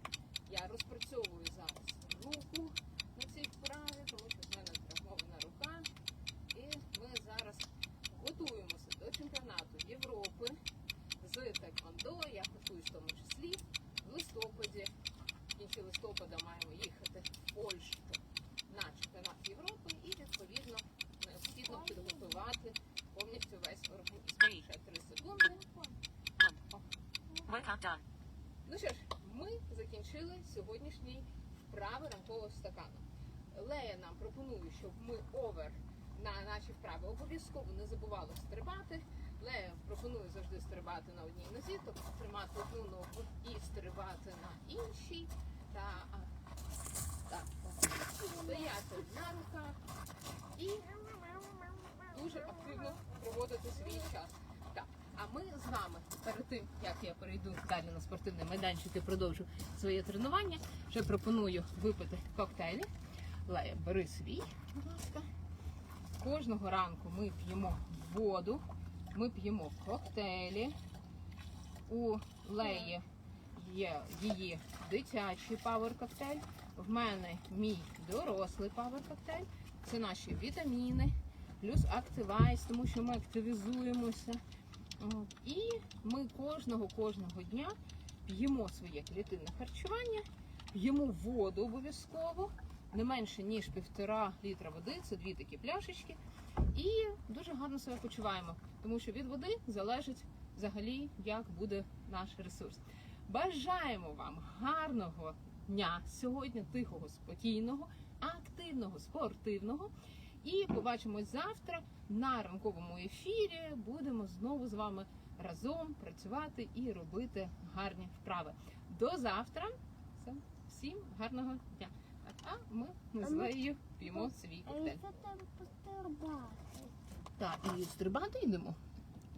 розпрацьовую зараз руку на цій вправі, тому що в мене травмована рука. І ми зараз готуємося до чемпіонату Європи з Тайквондо. Я готуюсь в тому числі в листопаді. В кінці листопада маємо їхати в Польщу. Закінчили сьогоднішній вправи ранкового стакану. Лея нам пропонує, щоб ми овер на наші вправи обов'язково не забували стрибати. Лея пропонує завжди стрибати на одній нозі, тобто тримати одну ногу і стрибати на іншій. Та а, так, стояти на руках і дуже активно проводити свій час. Так, а ми з вами перед тим, як я перейду далі на спортивний майданчик і продовжу своє тренування, ще пропоную випити коктейлі. Лея, бери свій, будь ласка. Кожного ранку ми п'ємо воду, ми п'ємо коктейлі. У Леї є її дитячий павер коктейль. В мене мій дорослий павер коктейль. Це наші вітаміни, плюс активайс, тому що ми активізуємося. І ми кожного кожного дня п'ємо своє клітинне харчування, п'ємо воду обов'язково, не менше ніж півтора літра води, це дві такі пляшечки. І дуже гарно себе почуваємо, тому що від води залежить взагалі, як буде наш ресурс. Бажаємо вам гарного дня сьогодні, тихого, спокійного, активного, спортивного. І побачимось завтра на ранковому ефірі. Будемо знову з вами разом працювати і робити гарні вправи. До завтра. Всім гарного дня. А ми з нею п'ємо свій коктейль. там пострибати? Так, і стрибати йдемо.